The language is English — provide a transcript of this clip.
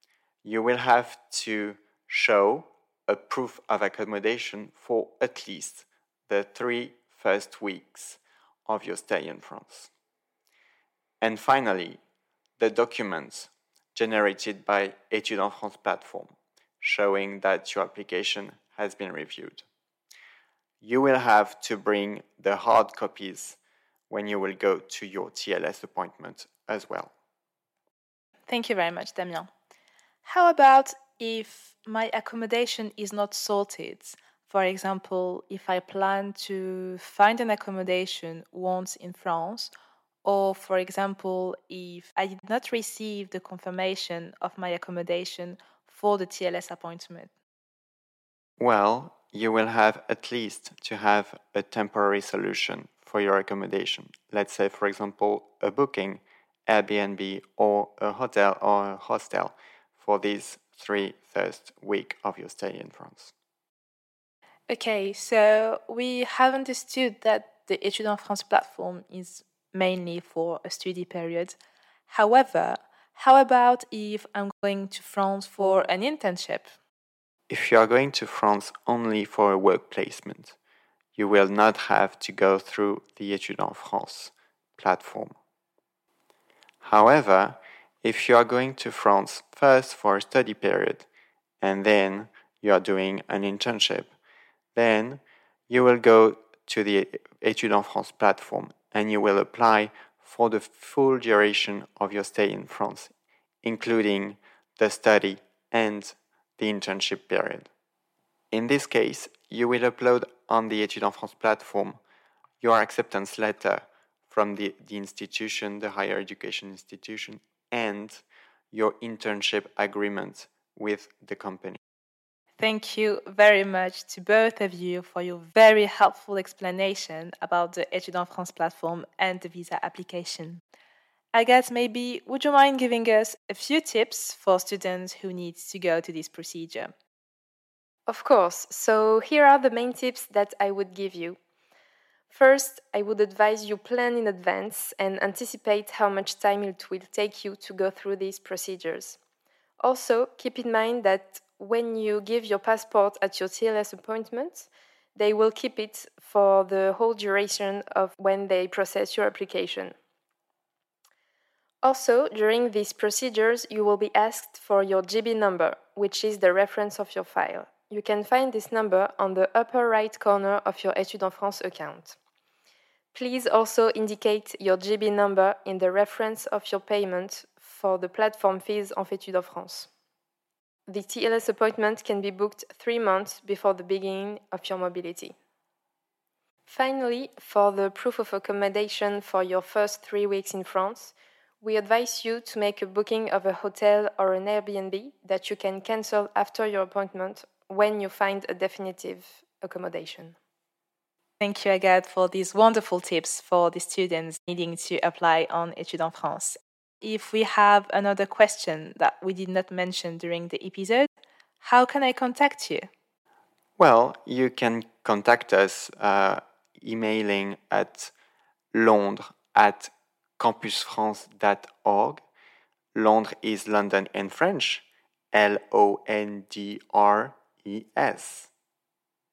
You will have to show a proof of accommodation for at least the three first weeks of your stay in France. And finally, the documents generated by Etudes en France platform showing that your application has been reviewed. You will have to bring the hard copies when you will go to your TLS appointment as well. Thank you very much, Damien. How about if my accommodation is not sorted? For example, if I plan to find an accommodation once in France, or for example, if I did not receive the confirmation of my accommodation for the TLS appointment? Well, you will have at least to have a temporary solution for your accommodation. Let's say, for example, a booking Airbnb or a hotel or a hostel for these three first week of your stay in France. Okay, so we have understood that the Etudes en France platform is mainly for a study period. However, how about if I'm going to France for an internship? If you are going to France only for a work placement, you will not have to go through the Etudes en France platform. However, if you are going to France first for a study period and then you are doing an internship, then you will go to the Etudes en France platform and you will apply for the full duration of your stay in France, including the study and the internship period. In this case, you will upload on the Etudes en France platform your acceptance letter from the, the institution, the higher education institution, and your internship agreement with the company. Thank you very much to both of you for your very helpful explanation about the Etudes en France platform and the visa application. I guess maybe would you mind giving us a few tips for students who need to go to this procedure? Of course. So here are the main tips that I would give you. First, I would advise you plan in advance and anticipate how much time it will take you to go through these procedures. Also, keep in mind that when you give your passport at your TLS appointment, they will keep it for the whole duration of when they process your application. Also, during these procedures, you will be asked for your GB number, which is the reference of your file. You can find this number on the upper right corner of your Etudes en France account. Please also indicate your GB number in the reference of your payment for the platform fees of Etudes en France. The TLS appointment can be booked three months before the beginning of your mobility. Finally, for the proof of accommodation for your first three weeks in France, we advise you to make a booking of a hotel or an Airbnb that you can cancel after your appointment when you find a definitive accommodation. Thank you, Agathe, for these wonderful tips for the students needing to apply on Etudes en France. If we have another question that we did not mention during the episode, how can I contact you? Well, you can contact us uh, emailing at londres at campusfrance.org. Londres is London in French, L O N D R E S.